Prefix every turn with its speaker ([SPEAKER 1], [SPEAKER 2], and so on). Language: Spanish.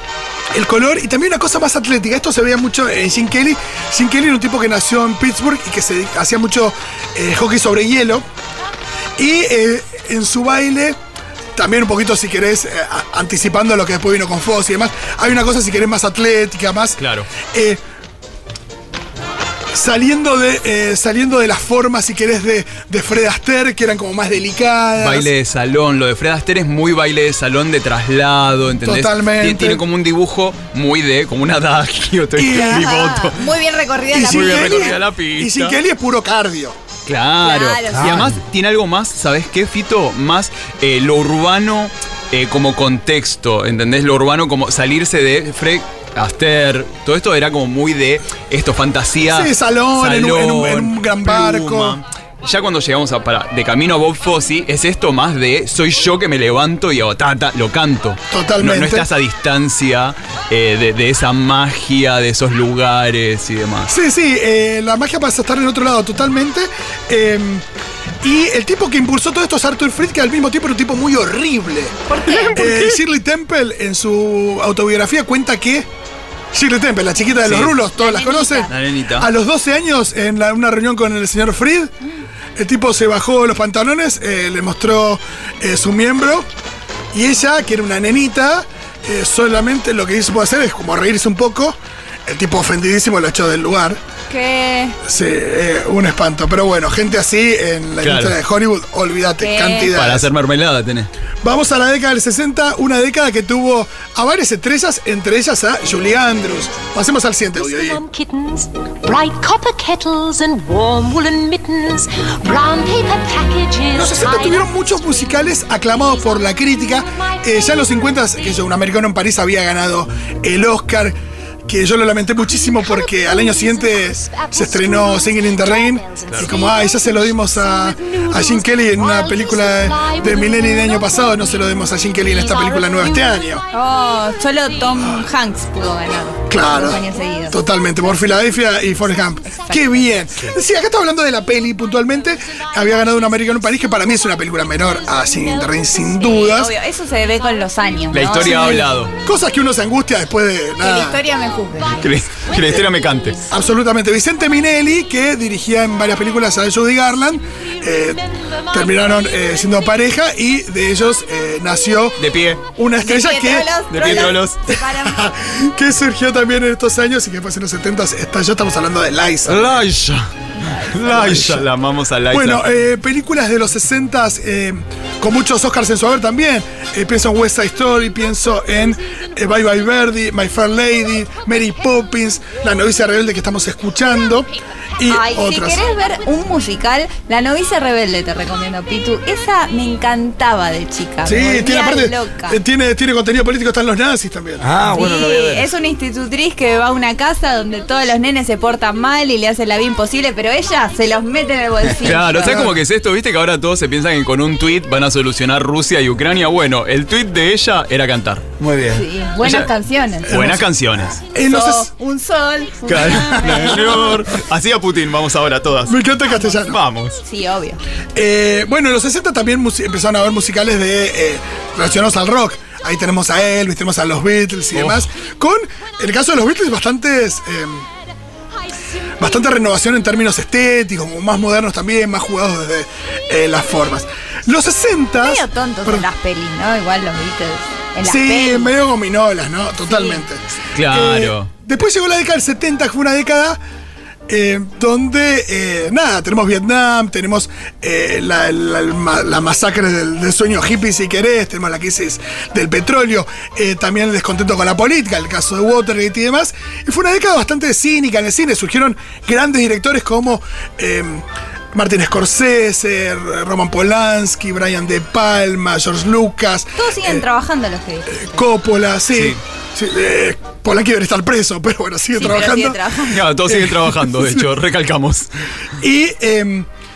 [SPEAKER 1] el color y también una cosa más atlética. Esto se veía mucho en Jim Kelly. Jim Kelly era un tipo que nació en Pittsburgh y que se dedica- hacía mucho eh, hockey sobre hielo. Y eh, en su baile, también un poquito, si querés, eh, a- anticipando lo que después vino con Foss y demás, hay una cosa, si querés, más atlética, más.
[SPEAKER 2] Claro.
[SPEAKER 1] eh, Saliendo de, eh, saliendo de las formas, si querés, de, de Fred Astaire, que eran como más delicadas.
[SPEAKER 2] Baile de salón, lo de Fred Astaire es muy baile de salón de traslado, ¿entendés?
[SPEAKER 1] Totalmente.
[SPEAKER 2] Tiene, tiene como un dibujo muy de, como un adagio, te-
[SPEAKER 1] Y-
[SPEAKER 2] pivoto.
[SPEAKER 3] Ah, muy bien recorrida
[SPEAKER 1] Y
[SPEAKER 3] la
[SPEAKER 1] Jim
[SPEAKER 2] Muy bien
[SPEAKER 1] Kelly-
[SPEAKER 2] recorrida la pista.
[SPEAKER 1] y Jim Kelly es puro cardio.
[SPEAKER 2] Claro.
[SPEAKER 3] Claro, sí.
[SPEAKER 2] Y además tiene algo más, ¿sabes qué, Fito? Más eh, lo urbano eh, como contexto, ¿entendés? Lo urbano como salirse de Fred Astaire. Todo esto era como muy de esto, fantasía.
[SPEAKER 1] Sí, salón, en un- en un- en un gran barco.
[SPEAKER 2] Ya cuando llegamos a, para, de camino a Bob Fosse, es esto más de soy yo que me levanto y hago ta, ta, lo canto.
[SPEAKER 1] Totalmente.
[SPEAKER 2] No, no estás a distancia eh, de, de esa magia, de esos lugares y demás.
[SPEAKER 1] Sí, sí, eh, la magia pasa a estar en otro lado totalmente. eh, y el tipo que impulsó todo esto es Arthur Fried, que al mismo tiempo era un tipo muy horrible.
[SPEAKER 3] ¿Por qué?
[SPEAKER 1] Eh, Shirley Temple en su autobiografía cuenta que. Shirley Temple, la chiquita de los
[SPEAKER 2] Sí.
[SPEAKER 1] rulos, todos
[SPEAKER 3] La
[SPEAKER 1] las
[SPEAKER 3] nenita.
[SPEAKER 1] conocen.
[SPEAKER 2] La nenita.
[SPEAKER 1] A los 12 años, en la- una reunión con el señor Fried, el tipo se bajó los pantalones, eh, le mostró eh, su miembro. Y ella, que era una nenita, eh, solamente lo que hizo puede hacer es como reírse un poco. el tipo ofendidísimo lo echó del lugar.
[SPEAKER 3] Que.
[SPEAKER 1] Sí, eh, un espanto. Pero bueno, gente así en la
[SPEAKER 2] Claro.
[SPEAKER 1] industria de Hollywood, olvídate,
[SPEAKER 3] Sí.
[SPEAKER 1] cantidad.
[SPEAKER 2] Para hacer mermelada tenés.
[SPEAKER 1] Vamos a la década del 60, una década que tuvo a varias estrellas, entre ellas a Julie Andrews. Pasemos al siguiente audio. Diego.
[SPEAKER 4] Some kittens, bright copper kettles and warm woolen mittens, brown paper packages.
[SPEAKER 1] Los 60 tuvieron muchos musicales aclamados por la crítica. Eh, ya en los 50, que yo, un americano en París había ganado el Oscar, que yo lo lamenté muchísimo porque al año siguiente se estrenó Singing in the Rain. Y como, ay, ya se lo dimos a, a Jim Kelly en una película de Millennium del año pasado, no se lo dimos a Jim Kelly en esta película nueva este año.
[SPEAKER 3] Oh, solo Tom Hanks pudo ganar.
[SPEAKER 1] Claro.
[SPEAKER 3] Dos años seguidos.
[SPEAKER 1] Totalmente, por Filadelfia y Forrest Gump. Qué bien. Sí, acá está hablando de la peli puntualmente. Había ganado un americano en París, que para mí es una película menor a Singing in the Rain, sin dudas.
[SPEAKER 3] Obvio, eso se ve con los años.
[SPEAKER 2] La
[SPEAKER 3] ¿no?
[SPEAKER 2] historia ha hablado.
[SPEAKER 1] Cosas que uno se angustia después de
[SPEAKER 3] Que la
[SPEAKER 1] nada.
[SPEAKER 3] historia me juzgue.
[SPEAKER 2] Que, le- que la historia me cante.
[SPEAKER 1] Absolutamente. Vicente Minelli, que dirigía en varias películas a Judy Garland, eh, terminaron eh, siendo pareja y de ellos eh, nació
[SPEAKER 2] De pie.
[SPEAKER 1] una estrella
[SPEAKER 3] De
[SPEAKER 1] que,
[SPEAKER 3] Pietrolos,
[SPEAKER 2] de Pietrolos.
[SPEAKER 3] Se paran.
[SPEAKER 1] que surgió también en estos años y que después en los 70 está, ya estamos hablando de Liza.
[SPEAKER 2] Laisha. Laisha. La amamos a Laisha.
[SPEAKER 1] Bueno, eh, películas de los 60 eh, con muchos Oscars en su haber también. Eh, pienso en West Side Story, pienso en eh, Bye Bye Verdi, My Fair Lady, Mary Poppins, La novicia rebelde que estamos escuchando y
[SPEAKER 3] Ay,
[SPEAKER 1] otras.
[SPEAKER 3] si querés ver un musical, La novicia rebelde te recomiendo, Pitu. Esa me encantaba de chica.
[SPEAKER 1] Sí,
[SPEAKER 3] me
[SPEAKER 1] tiene
[SPEAKER 3] volvía
[SPEAKER 1] aparte,
[SPEAKER 3] loca.
[SPEAKER 1] eh, tiene, tiene contenido político, están los nazis también.
[SPEAKER 5] Ah, bueno,
[SPEAKER 3] Sí,
[SPEAKER 5] lo voy a ver.
[SPEAKER 3] es una institutriz que va a una casa donde todos los nenes se portan mal y le hacen la vida imposible, pero ella se los mete en el bolsillo.
[SPEAKER 2] Claro, ¿sabes cómo que es esto? ¿Viste que ahora todos se piensan que con un tweet van a solucionar Rusia y Ucrania? Bueno, el tweet de ella era cantar.
[SPEAKER 5] Muy bien.
[SPEAKER 3] Sí, buenas
[SPEAKER 2] Ella-
[SPEAKER 3] canciones.
[SPEAKER 2] Buenas canciones.
[SPEAKER 1] Eh, no sé si-
[SPEAKER 3] So- un sol. un-
[SPEAKER 2] Señor. Así a Putin, vamos ahora todas.
[SPEAKER 1] me encanta el castellano.
[SPEAKER 2] Vamos.
[SPEAKER 3] Sí, obvio.
[SPEAKER 1] Eh, bueno, en los 60 también mus- empezaron a haber musicales de eh, relacionados al rock. Ahí tenemos a Elvis, tenemos a los Beatles y
[SPEAKER 2] Oh.
[SPEAKER 1] demás. Con, en el caso de los Beatles, bastantes. eh, Bastante renovación en términos estéticos, como más modernos también, más jugados desde eh, las formas. Los 60.
[SPEAKER 2] Ah,
[SPEAKER 3] Medio tontos en las pelis, ¿no? Igual los Beatles. En las
[SPEAKER 1] sí,
[SPEAKER 3] pelis.
[SPEAKER 1] medio gominolas, ¿no? Totalmente.
[SPEAKER 2] Claro.
[SPEAKER 1] Eh, después llegó la década del 70, que fue una década eh, donde, eh, nada, tenemos Vietnam, tenemos eh, la, la- el ma- la masacre del, del sueño hippie, si querés, tenemos la crisis del petróleo, eh, también el descontento con la política, el caso de Watergate y demás. Y fue una década bastante cínica en el cine, surgieron grandes directores como... eh, Martin Scorsese, Roman Polanski, Brian De Palma, George Lucas.
[SPEAKER 3] Todos siguen
[SPEAKER 1] eh,
[SPEAKER 3] trabajando los que dicen.
[SPEAKER 1] Coppola, sí. Sí, eh, Polanqui debe estar preso, pero bueno, sigue
[SPEAKER 3] Sí, pero
[SPEAKER 1] trabajando.
[SPEAKER 3] sigue trabajando.
[SPEAKER 2] Claro, todos siguen trabajando, de hecho, recalcamos.
[SPEAKER 1] Y, eh,